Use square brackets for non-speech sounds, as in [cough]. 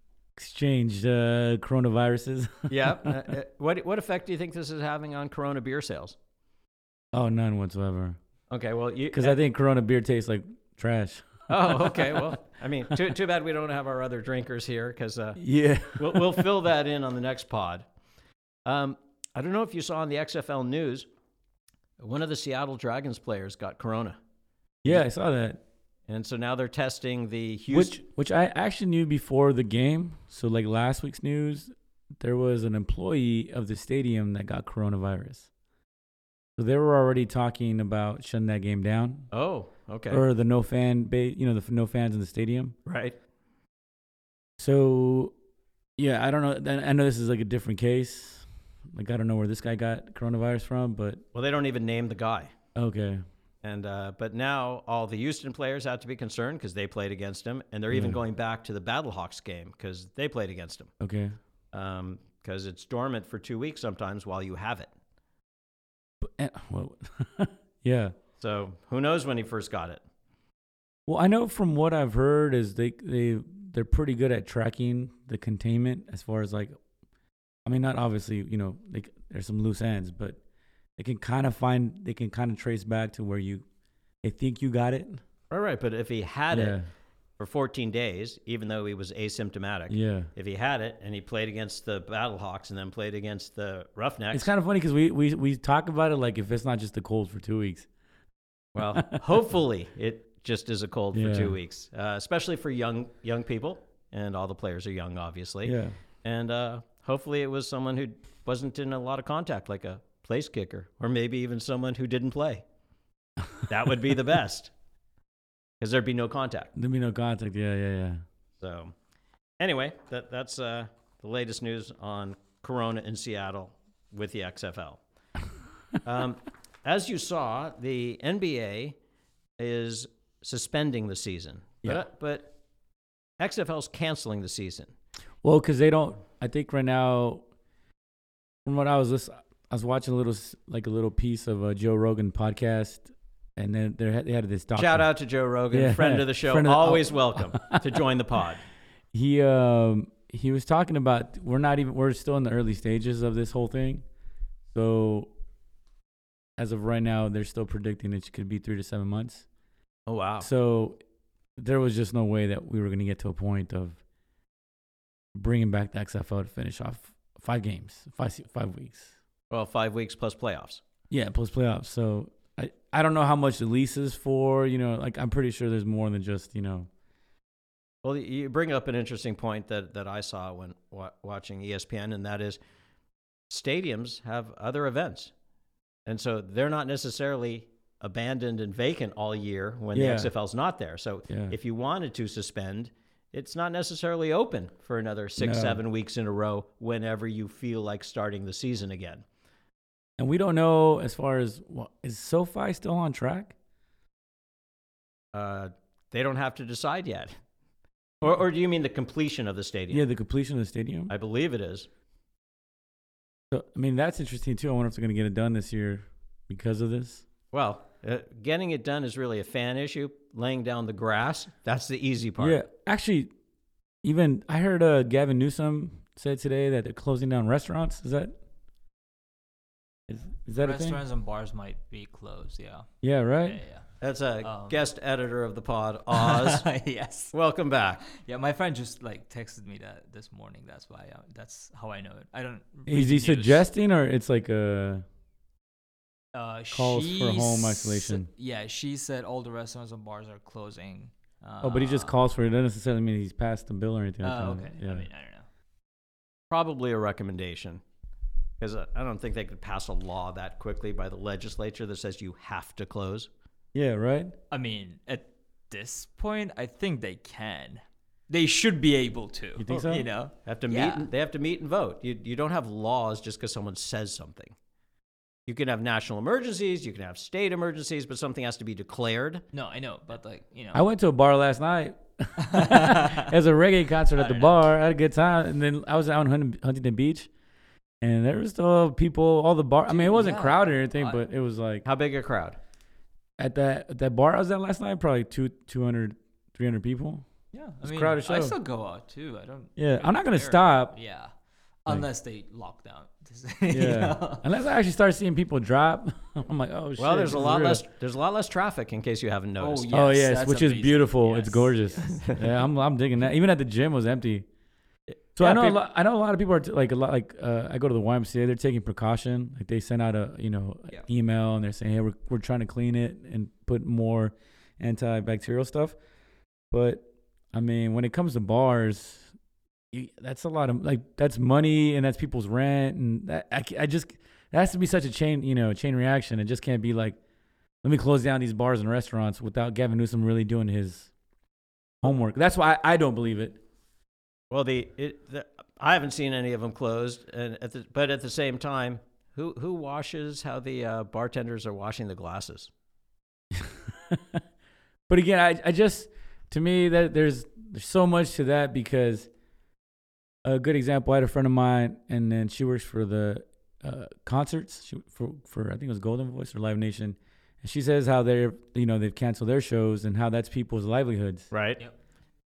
exchange uh, coronaviruses. [laughs] Yeah. Uh, uh, what what effect do you think this is having on corona beer sales? oh, none whatsoever. Okay, [laughs] well, you [laughs] Because I think Corona beer tastes like trash. Oh, okay. Well, I mean, too too bad we don't have our other drinkers here cuz uh, Yeah. [laughs] we'll, we'll fill that in on the next pod. Um, I don't know if you saw on the XFL news, one of the Seattle Dragons players got corona, Yeah, I saw that. and so now they're testing the Which Houston. which I actually knew before the game. So like last week's news, there was an employee of the stadium that got coronavirus. So they were already talking about shutting that game down. oh, okay, Or the no fan base, you know, the f- no fans in the stadium. right. So, yeah, I don't know. Then I know this is like a different case. Like I don't know where this guy got coronavirus from, but Well, they don't even name the guy, okay, and uh, but now all the Houston players have to be concerned because they played against him, and they're even Yeah. going back to the Battlehawks game because they played against him. okay. Because it's dormant for two weeks sometimes while you have it. But, eh, well, [laughs] yeah. So who knows when he first got it? Well, I know from what I've heard is they they they're pretty good at tracking the containment as far as like, I mean, not obviously you know like there's some loose ends, but they can kind of find they can kind of trace back to where you they think you got it. All right, but if he had yeah, it, for 14 days, even though he was asymptomatic. yeah. If he had it and he played against the Battlehawks and then played against the Roughnecks, It's kind of funny because we, we we talk about it like if it's not just a cold for two weeks. [laughs] well, hopefully it just is a cold for Yeah. two weeks, uh, especially for young young people, and all the players are young, obviously. Yeah. And uh, hopefully it was someone who wasn't in a lot of contact, like a place kicker, or maybe even someone who didn't play. That [laughs] would be the best, because there'd be no contact. Let me know contact. Yeah, yeah, yeah. So, anyway, that that's uh, the latest news on Corona in Seattle with the XFL. [laughs] um, as you saw, the NBA is suspending the season, Yeah. but, but XFL's canceling the season. Well, because they don't. I think right now, from what I was listen, I was watching a little s- like a little piece of a Joe Rogan podcast, and then they had- they had this doctor. Shout out to Joe Rogan, Yeah. friend of the show, Friend of the- Oh. always welcome to join [laughs] the pod. He um he was talking about we're not even we're still in the early stages of this whole thing, so as of right now, they're still predicting it could be three to seven months. Oh wow! So there was just no way that we were going to get to a point of bringing back the XFL to finish off five games, five se- five weeks. Well, five weeks plus playoffs. Yeah, plus playoffs. So I, I don't know how much the lease is for. You know, like I'm pretty sure there's more than just you know. Well, you bring up an interesting point that, that I saw when wa- watching E ESPN, and that is stadiums have other events. And so they're not necessarily abandoned and vacant all year when Yeah. the XFL's not there. So Yeah. if you wanted to suspend, it's not necessarily open for another six, No. seven weeks in a row whenever you feel like starting the season again. And we don't know as far as well, is SoFi still on track? Uh, they don't have to decide yet. Or, or do you mean the completion of the stadium? Yeah, the completion of the stadium. I believe it is. So, I mean, that's interesting too. I wonder if they're going to get it done this year because of this. Well, uh, getting it done is really a fan issue. Laying down the grass, that's the easy part. Yeah, actually, even I heard uh, Gavin Newsom said today that they're closing down restaurants. Is that is, is that a thing? Restaurants and bars might be closed. Yeah. Yeah, right. Yeah. That's a Um, guest editor of [laughs] the pod, yeah. Oz. [laughs] yes. Welcome back. Yeah, my friend just like texted me that this morning. That's why. I, that's how I know it. I don't. read Is the he news. suggesting or it's like a uh, calls for she home s- isolation? yeah, she said all the restaurants and bars are closing. Uh, oh, but he just calls for it. Doesn't necessarily mean he's passed the bill or anything. Oh, like that. okay. Yeah. I mean, I don't know. Probably a recommendation. Because I don't think they could pass a law that quickly by the legislature that says you have to close. yeah, right. I mean, at this point, I think they can. They should be able to. You think so? You know. Have to meet. Yeah. And, they have to meet and vote. You you don't have laws just because someone says something. You can have national emergencies. You can have state emergencies, but something has to be declared. No, I know, but like you know. I went to a bar last [laughs] night. it was a reggae concert at the bar. I had a good time, and then I was out in Hunting- Huntington Beach, and there was still people. All the bar. I mean, it wasn't yeah. crowded or anything, I- but it was like How big a crowd? at that at that bar I was at last night, probably two 200, 300 people. yeah, I was mean, crowded I show. still go out too. I don't. Yeah, I'm not gonna care. stop. Yeah, unless they lock down. [laughs] [laughs] you Yeah, know? unless I actually start seeing people drop, [laughs] I'm like, oh shit. Well, there's this is a lot real. less. There's a lot less traffic, in case you haven't noticed. yeah. Oh Yes, yes, that's which is amazing. beautiful. It's Yes, gorgeous. [laughs] yeah, I'm I'm digging that. Even at the gym it was empty. So Yeah, I know peop- a lot, I know a lot of people are t- like a lot like uh, I go to the YMCA. They're taking precaution. Like they send out a you know an Yeah. email and they're saying hey we're we're trying to clean it and put more antibacterial stuff. But I mean when it comes to bars, you, that's a lot of like that's money and that's people's rent and that, I ca- I just it has to be such a chain you know chain reaction. It just can't be like let me close down these bars and restaurants without Gavin Newsom really doing his homework. That's why I, I don't believe it. [laughs] Well, the, it, the I haven't seen any of them closed, and at the, but at the same time, who who washes how the uh, bartenders are washing the glasses? but again, I, I just to me that there's there's so much to that because a good example. I had a friend of mine, and then she works for the uh, concerts she, for for I think it was Golden Voice or Live Nation, and she says how they're you know they've canceled their shows and how that's people's livelihoods. Right. Yep.